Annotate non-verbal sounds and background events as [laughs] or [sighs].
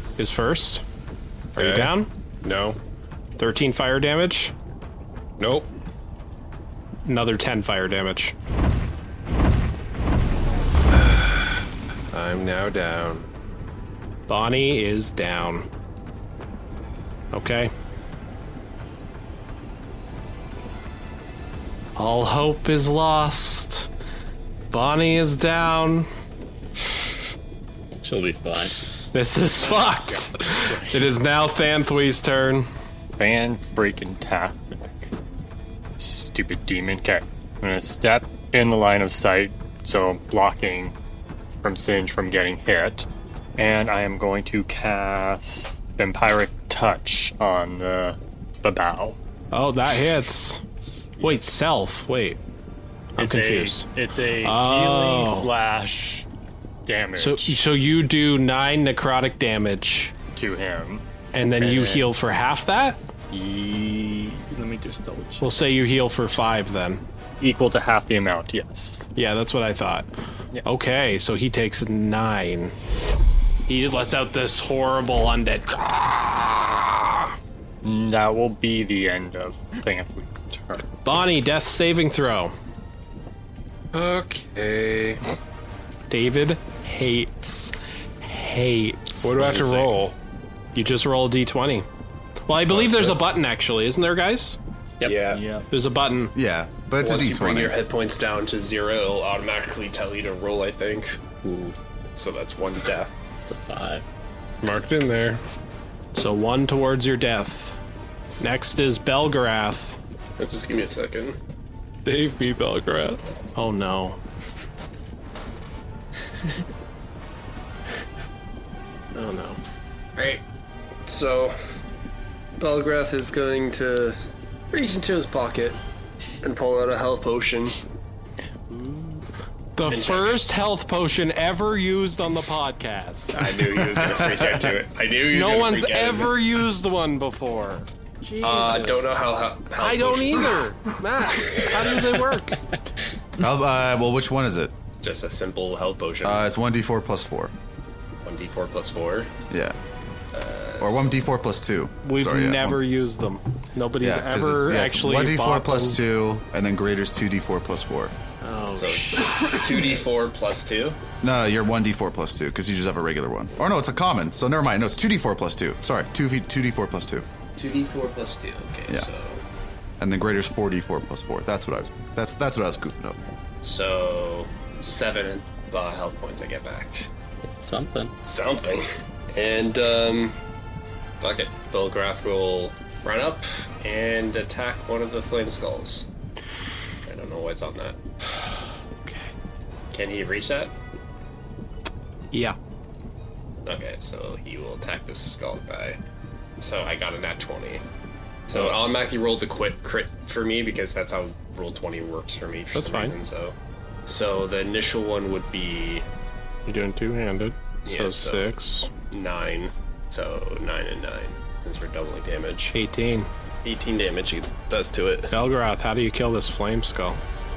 is first. Are you Okay. down? No. 13 fire damage, Nope. another 10 fire damage. [sighs] I'm now down. Bonnie is down. Okay. All hope is lost. Bonnie is down. She'll be fine. Oh [laughs] This is fucked. It is now Thanthui's turn. Fan breaking tastic. Stupid demon cat. I'm gonna step in the line of sight, so I'm blocking from Singe from getting hit. And I am going to cast Vampiric Touch on the Babao. Oh, that hits. Wait, self. Wait. I'm it's confused. A, it's a Oh. healing slash damage So, so you do nine necrotic damage, to him. and then you Okay. heal for half that. E- Let me just double check. We'll say you heal for five then. Equal to half the amount, yes. Yeah, that's what I thought. Okay, so he takes nine. He lets out this horrible undead. And Mm, That will be the end of thing if we turn. Bonnie, death saving throw. Okay. David hates, hates. What do I have to raising. roll? You just roll a d20. Well, I believe there's a button actually, isn't there, guys? Yeah. There's a button. Yeah, but it's Once a you bring your d20. hit points down to zero, it'll automatically tell you to roll, I think. So that's one death. It's a five. It's marked in there. So one towards your death. Next is Belgarath. Just give me a second. Dave B. Belgrath. Oh no. oh no. Right. So, Belgrath is going to reach into his pocket and pull out a health potion. The first health potion ever used on the podcast. I knew he was going to freak out to it. I knew he was No gonna one's freak out. ever used one before. Uh, don't know how. how how I don't potion- [laughs] either. Matt, how do they work? I'll- [laughs] uh, well, which one is it? Just a simple health potion. Uh, it's 1d4 plus 4. 1d4 plus 4. Yeah. or 1d4 plus 2. We've Sorry, yeah, never one- used them. Nobody's yeah, 'cause ever it's, yeah, it's actually 1d4 bought plus them. 2, and then greater's 2d4 plus 4. Oh, So it's [laughs] 2d4 plus 2. No, no, you're 1d4 plus 2, because you just have a regular one. Or no, it's a common, so never mind. No, it's 2d4 plus 2. Sorry, 2 v 2d4 plus 2. 2d4 plus 2. Okay, Yeah. so. And then greater's 4d4 plus 4. That's what I was, that's, that's what I was goofing up. So, 7 uh, health points I get back. [laughs] Something. Something. And, um. Fuck it. Belgrath will run up and attack one of the flame skulls. I don't know what's on that. [sighs] okay. Can he reach that? Yeah. Okay, so he will attack this skull guy. So I got a nat 20. So it automatically rolled the quit crit for me because that's how roll 20 works for me for That's some fine. reason. So, so the initial one would be You're doing two handed. So Yeah, so- six. 9. So 9 and 9, since we're doubling damage. 18. 18 damage he does to it. Belgarath, how do you kill this flame skull?